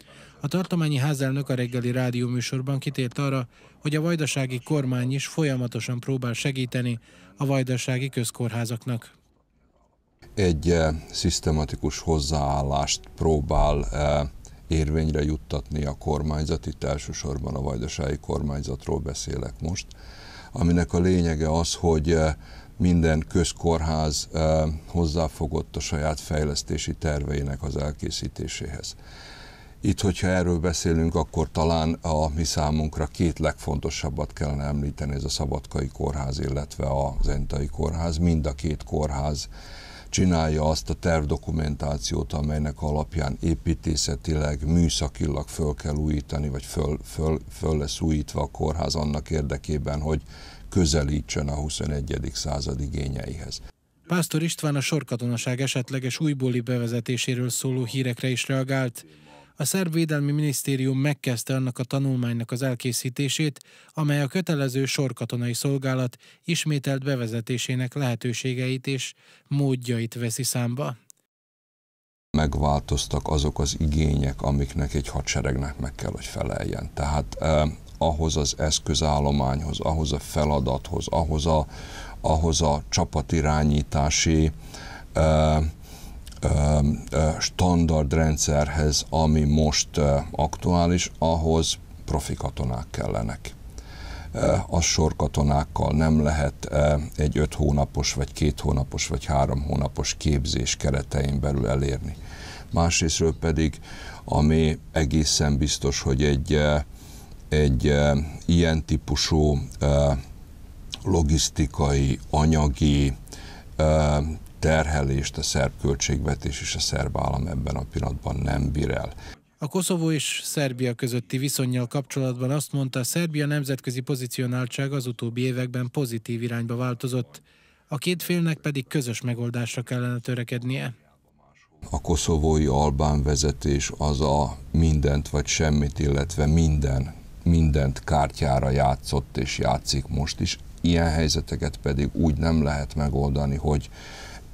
A tartományi házelnök a reggeli rádióműsorban kitért arra, hogy a vajdasági kormány is folyamatosan próbál segíteni a vajdasági közkórházaknak egy eh, szisztematikus hozzáállást próbál eh, érvényre juttatni a kormányzat, itt elsősorban a vajdasági kormányzatról beszélek most, aminek a lényege az, hogy eh, minden közkórház hozzáfogott a saját fejlesztési terveinek az elkészítéséhez. Itt, hogyha erről beszélünk, akkor talán a mi számunkra két legfontosabbat kellene említeni, ez a Szabadkai Kórház, illetve az Entai Kórház. Mind a két kórház csinálja azt a tervdokumentációt, amelynek alapján építészetileg, műszakilag föl kell újítani, vagy föl, föl, föl lesz újítva a kórház annak érdekében, hogy közelítsen a 21. század igényeihez. Pásztor István a sorkatonaság esetleges újbóli bevezetéséről szóló hírekre is reagált. A Szerb Védelmi Minisztérium megkezdte annak a tanulmánynak az elkészítését, amely a kötelező sorkatonai szolgálat ismételt bevezetésének lehetőségeit és módjait veszi számba. Megváltoztak azok az igények, amiknek egy hadseregnek meg kell, hogy feleljen. Tehát eh, ahhoz az eszközállományhoz, ahhoz a feladathoz, ahhoz a, ahhoz a csapatirányítási eh, standard rendszerhez, ami most aktuális, ahhoz profi katonák kellenek. Az sorkatonákkal nem lehet egy öt hónapos, vagy két hónapos, vagy három hónapos képzés keretein belül elérni. Másrésztről pedig, ami egészen biztos, hogy egy, egy ilyen típusú logisztikai, anyagi, terhelést a szerb költségvetés és a szerb állam ebben a pillanatban nem bír el. A Koszovó és Szerbia közötti viszonyjal kapcsolatban azt mondta, Szerbia nemzetközi pozicionáltság az utóbbi években pozitív irányba változott, a két félnek pedig közös megoldásra kellene törekednie. A koszovói albán vezetés az a mindent vagy semmit, illetve minden, mindent kártyára játszott és játszik most is. Ilyen helyzeteket pedig úgy nem lehet megoldani, hogy